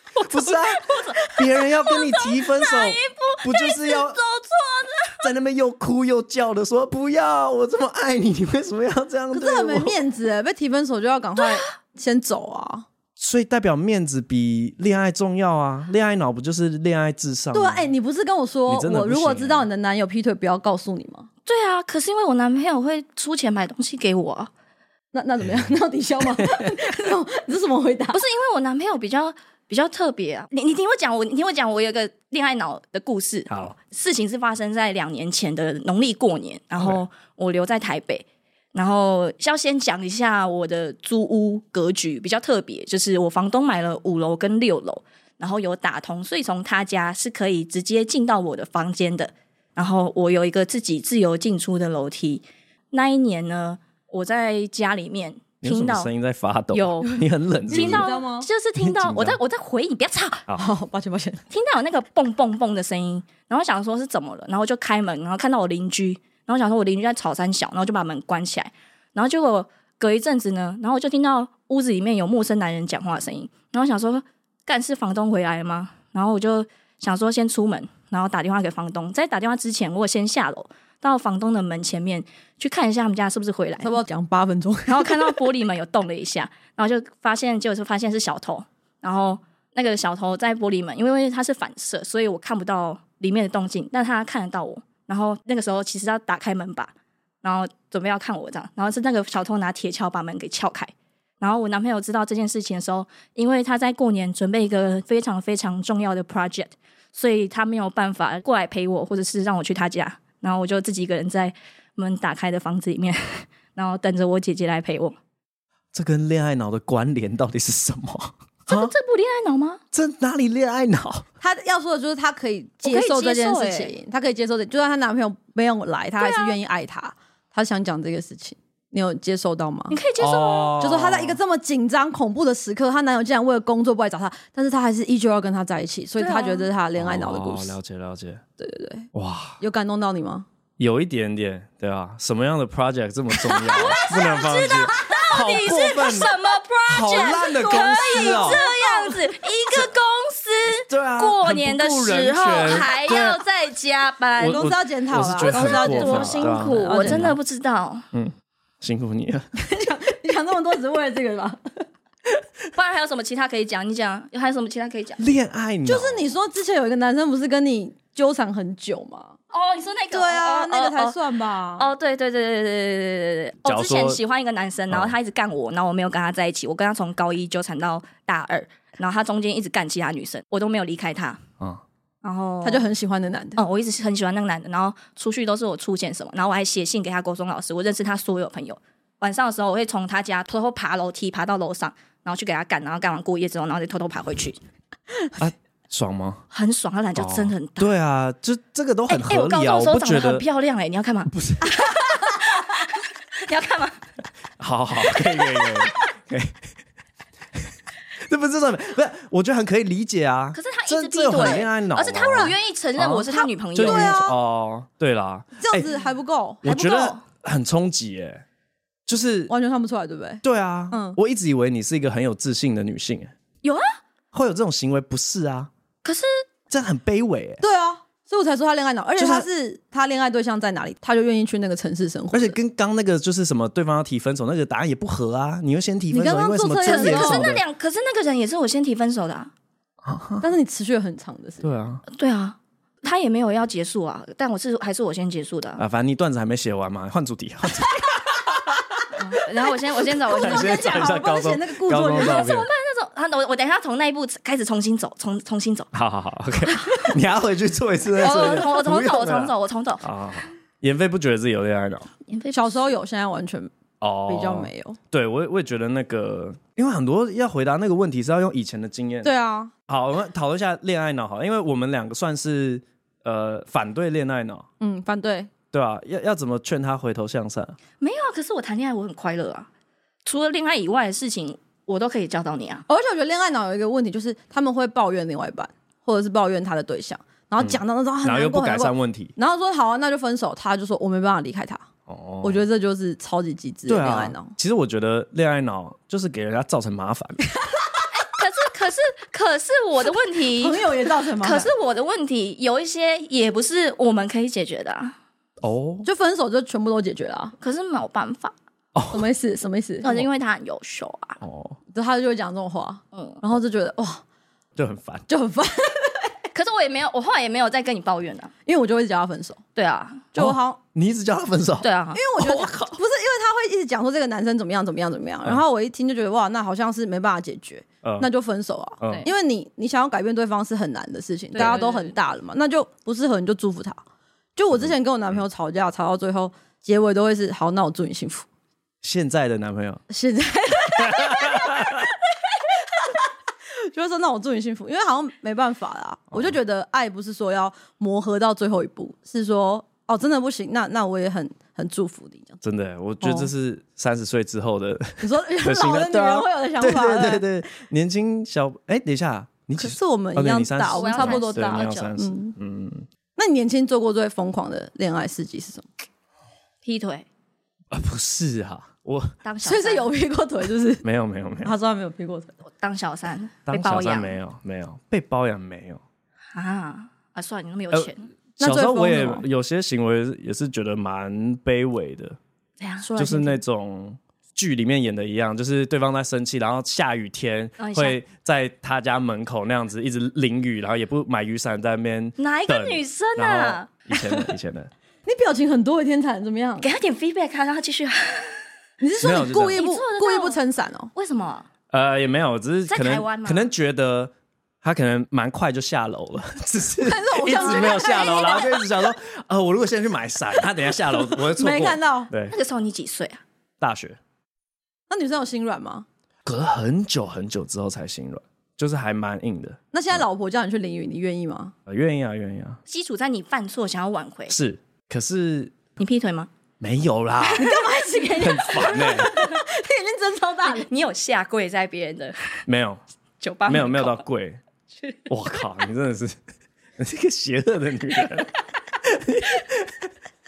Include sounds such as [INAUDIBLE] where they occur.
不是啊，别人要跟你提分 [LAUGHS] 手，不就是要走错在那边又哭又叫的说不要，我这么爱你，你为什么要这样可对是很没我？面子哎，被提分手就要赶快先走啊！所以代表面子比恋爱重要啊！恋爱脑不就是恋爱智商吗？对啊，哎，你不是跟我说嗯你真的我不如果行知欸道你的男友劈腿，不要告诉你吗？的。对啊，可是因为我男朋友会出钱买东西给我啊、那那怎么样？ [LAUGHS] 那要抵消吗？ [LAUGHS] 这种你这什么回答？不是因为我男朋友比较比较特别啊。你你听我讲，我你听我讲，我有一个恋爱脑的故事。好，事情是发生在两年前的农历过年，然后我留在台北。然后要先讲一下我的租屋格局比较特别，就是我房东买了五楼跟六楼，然后有打通，所以从他家是可以直接进到我的房间的。然后我有一个自己自由进出的楼梯。那一年呢，我在家里面你有什听么到声音在发抖？有 [LAUGHS] 你很冷是不是，听紧张到吗就是听紧到张我在我在回你，不要吵，好，抱歉抱歉，听到有那个蹦蹦蹦的声音，然后想说是怎么了，然后就开门，然后看到我邻居，然后想说我邻居在吵三小，然后就把门关起来，然后结果隔一阵子呢，然后我就听到屋子里面有陌生男人讲话的声音，然后想说干是房东回来了吗？然后我就想说先出门，然后打电话给房东，在打电话之前，我先下楼到房东的门前面去看一下他们家是不是回来差，不多讲八分 [LAUGHS] 钟。然后看到玻璃门有动了一下，然后就发现，结果就发现是小偷。然后那个小偷在玻璃门，因为它是反射，所以我看不到里面的动静，但他看得到我。然后那个时候其实要打开门把，然后准备要看我这样，然后是那个小偷拿铁锹把门给撬开。然后我男朋友知道这件事情的时候，因为他在过年准备一个非常非常重要的 project，所以他没有办法过来陪我，或者是让我去他家。然后我就自己一个人在门打开的房子里面，然后等着我姐姐来陪啊我。这跟恋爱脑的关联到底是什么？这个这不恋爱脑吗？这哪里恋爱脑？她要说的就是她可以接受欸啊这件事情，她可以接受这，就算她男朋友没有来，她还是愿意爱他。她想讲这个事情，你有接受到吗啊你？可以接受吗？哦就说她在一个这么紧张、恐怖的时刻，她男友竟然为了工作不来找她，但是她还是依旧要跟他在一起，所以对啊她觉得这是她恋爱脑的故事哦。了解了解，对对对，哇，有感动到你吗？有一点点，对吧？什么样的 project 这么重 [LAUGHS] 要？啊不能放弃，好你过是分，什么 project？好烂的公司哦可以这样子，一个公司对啊，过年的时候很不顾人权还对要在加班我，公司要检讨我是啦，觉得公司要很检过分讨多啊辛对啊苦，对啊我真的不知道。辛苦你了。 [LAUGHS] 你讲那么 [LAUGHS] 多只是为了这个吧？ [LAUGHS] 不然还有什么其他可以讲？你讲还有什么其他可以讲？恋爱脑就是你说之前有一个男生不是跟你纠缠很久吗？哦，你说那个？对啊，哦那个才。哦哦算吧。哦，对对对对对对对对对假如我之前说嗯喜欢一个男生，然后他一直干我，然后我没有跟他在一起，我跟他从高一纠缠到大二，然后他中间一直干其他女生，我都没有离开他，嗯，然后他就很喜欢的男的。嗯，我一直很喜欢那个男的，然后出去都是我出现什么，然后我还写信给他国中老师，我认识他所有朋友。晚上的时候，我会从他家偷偷爬楼梯，爬到楼上，然后去给他干，然后干完过夜之后，然后再偷偷爬回去。爽吗？很爽，他懒觉真的很大。哎对啊，就这个都很合我高理中啊，的时我不候长觉得很得。漂亮哎、你要看吗？不是， [LAUGHS] 你要看吗？好好，可以可以可以可以。 [LAUGHS] 这不是什么，不是，我觉得很可以理解啊。可是他一这直这劈有很恋腿，爱脑啊，哦而且他如果愿意承认我是他女朋就友，是对啊哦，对啦，这样子还不够，我觉还不得够很冲击耶，就是完全看不出来，对不对？对啊，嗯我一直以为你是一个很有自信的女性耶，有啊。会有这种行为不是啊？可是这样很卑微耶，对啊，所以我才说他恋爱脑，而且就是他是他恋爱对象在哪里，他就愿意去那个城市生活的。而且跟刚那个就是什么对方要提分手那个答案也不合啊，你又先提分你手，刚刚因为什么做尊测可验严是可什是么那的，两可是那个人也是我先提分手的、啊，哎但是你持续了很长的时间，对啊，对啊，他也没有要结束啊，但我是还是我先结束的啊、啊，反正你段子还没写完嘛，换主 [LAUGHS] 题，换主题然后我先我先找我先啊 [LAUGHS] 你我先先找讲一下好，我高帮你中写那个故高作中人照片，那种啊，我我等一下从那一步开始重新走，重重新走。好好好，OK，你 [LAUGHS] 还要回去做一次我那 [LAUGHS] 我哦个重我不重用走，我了重走，我重走。啊。好好妍飞不觉得自己有恋爱脑小时候有，现在完全比哦，较。没有。对我也我也觉得那个，因为很多要回答那个问题是要用以前的经验。，对啊，好，我们讨论一下恋爱脑好了，因为我们两个算是呃反对恋爱脑，嗯，反对。对吧、要要怎么劝他回头向善？没有啊，可是我谈恋爱我很快乐啊，除了恋爱以外的事情，我都可以教导你啊。而且我觉得恋爱脑有一个问题，就是他们会抱怨另外一半，或者是抱怨他的对象，然后讲到那种啊很嗯然后又难不过，改很难善过，问题。然后说好啊，那就分手。他就说我没办法离开他，哦，我觉得这就是超级极致对的恋爱啊 [LAUGHS] 脑。。其实我觉得恋爱脑就是给人家造成麻 [LAUGHS] 烦。可是可是可是我的问题， [LAUGHS] 朋友也造成麻烦，可是我的问题有一些也不是我们可以解决的、啊，哦，就分手就全部都解决了、啊，可是没有办法，什么意思？什么意思？哦那是因为他很优秀啊。哦，就他就会讲这种话，嗯，然后就觉得哇，就很烦。就很烦，可是我也没有，我后来也没有再跟你抱怨啊。因为我就会一直叫他分手，对啊，就我好像你一直叫他分手，对啊，因为我觉得他、不是，因为他会一直讲说这个男生怎么样怎么样怎么嗯样，然后我一听就觉得哇，那好像是没办法解决，嗯那就分手啊。嗯对因为你你想要改变对方是很难的事情，对大家都很大了嘛，那就不适合你就祝福他。就我之前跟我男朋友吵架，吵到最后结尾都会是好，那我祝你幸福。现在的男朋友 [LAUGHS] 现在就会说那我祝你幸福，因为好像没办法啦。我哦就觉得爱不是说要磨合到最后一步，是说哦真的不行，那那我也很很祝福你这样。真的，我觉得这哦是三十岁之后的你说可行老的的女对啊人会有的想对 [LAUGHS] 法，哎对对对，年轻小哎、等一下，你可几是我们一 OK，样你三大，十我们我要差不多30对，大你了要就三十，嗯，嗯，那你年轻做过最疯狂的恋爱事迹是什么？劈腿啊，不是啊，我啊当小所三，以是有劈过腿，就是没有没有没有，他说他没有劈过腿，当小三被当包小三养没有没有被包养没有，啊啊！算了，你那么有呃钱，那小时候最疯我也什么有些行为也是觉得蛮卑微的，怎样说来就是听那听种。剧里面演的一样，就是对方在生气，然后下雨天哦你下会在他家门口那样子一直淋雨，然后也不买雨伞在那边。哪一个等女生然啊后？以前的以前的， [LAUGHS] 你表情很多的天才怎么样？给他点 feedback，啊让他继续啊。你是没有就说你这样故意不你做得到故意不撑伞哦？为什么？呃，也没有，只是在可能台湾吗可能觉得他可能蛮快就下楼了， [LAUGHS] 只是偶一像直剧没有下楼，然后就一直想说，呃，我如果现在去买伞，他等一下下楼，我会错过。没看到？对那，个时候你几岁啊？大学那女生有心软吗？隔了很久很久之后才心软，就是还蛮硬的。那现在老婆叫你去淋雨，你愿意吗？呃愿意啊，愿意啊，基础在你犯错想要挽回，是，可是你劈 [LAUGHS] 腿吗？没有啦，开始给你，很烦哎、眼睛睁超大。 [LAUGHS] 你有下跪在别人的没有，酒吧门口没有，没有到贵。我靠，你真的是，你是个邪恶的女人。 [LAUGHS]